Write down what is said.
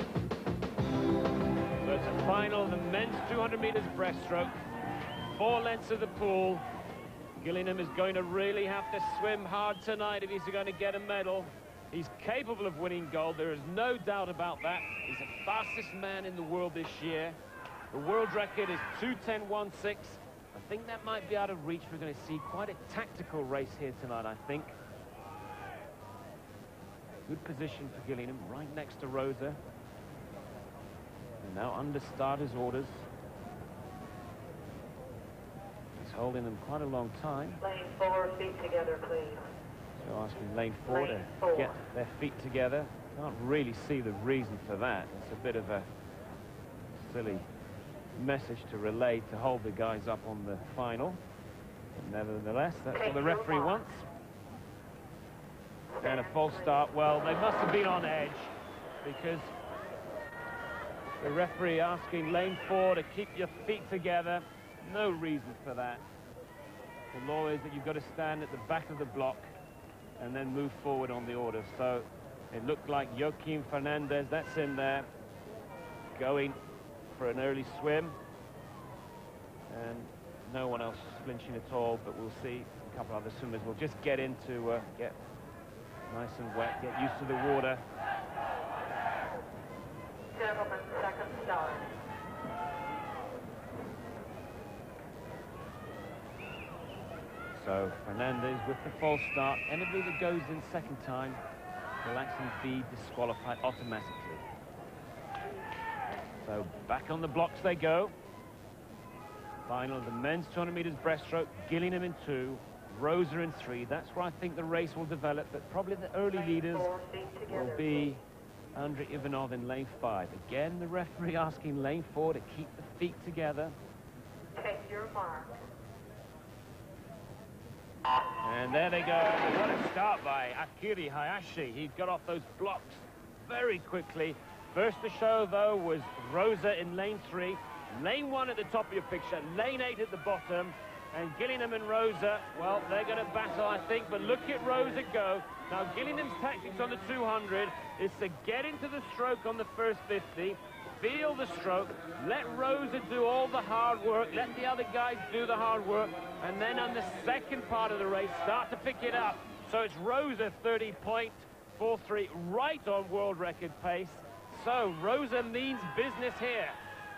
So it's a final, the men's 200 metres breaststroke, four lengths of the pool, Gillingham is going to really have to swim hard tonight if he's going to get a medal. He's capable of winning gold, there is no doubt about that. He's the fastest man in the world this year. The world record is 210.16. I think that might be out of reach. We're going to see quite a tactical race here tonight, I think. Good position for Gillingham, right next to Rozsa. And now under starters orders. Holding them quite a long time. Lane four, feet together, please. So asking lane four lane to four. get their feet together. Can't really see the reason for that. It's a bit of a silly message to relay to hold the guys up on the final. But nevertheless, that's what the referee wants. And a false start. Well, they must have been on edge because the referee asking lane four to keep your feet together. No reason for that. The law is that you've got to stand at the back of the block and then move forward on the order. So it looked like Joaquin Fernandez, that's in there, going for an early swim. And no one else flinching at all, but we'll see a couple other swimmers will just get into, uh, get nice and wet, get used to the water. Gentlemen, second start. So Fernandez with the false start. Anybody that goes in second time will actually be disqualified automatically. So back on the blocks they go. Final of the men's 200 meters breaststroke. Gillingham in two, Rozsa in three. That's where I think the race will develop, but probably the early leaders will be Andrei Ivanov in lane five. Again, the referee asking lane four to keep the feet together. Take your mark. And there they go. What a start by Akira Hayashi. He got off those blocks very quickly. First to show, though, was Rozsa in lane three. Lane one at the top of your picture, lane eight at the bottom. And Gillingham and Rozsa, well, they're going to battle, I think. But look at Rozsa go. Now, Gillingham's tactics on the 200 is to get into the stroke on the first 50, feel the stroke, let Rozsa do all the hard work, let the other guys do the hard work, and then on the second part of the race, start to pick it up. So it's Rozsa 30.43, right on world record pace. So Rozsa means business here.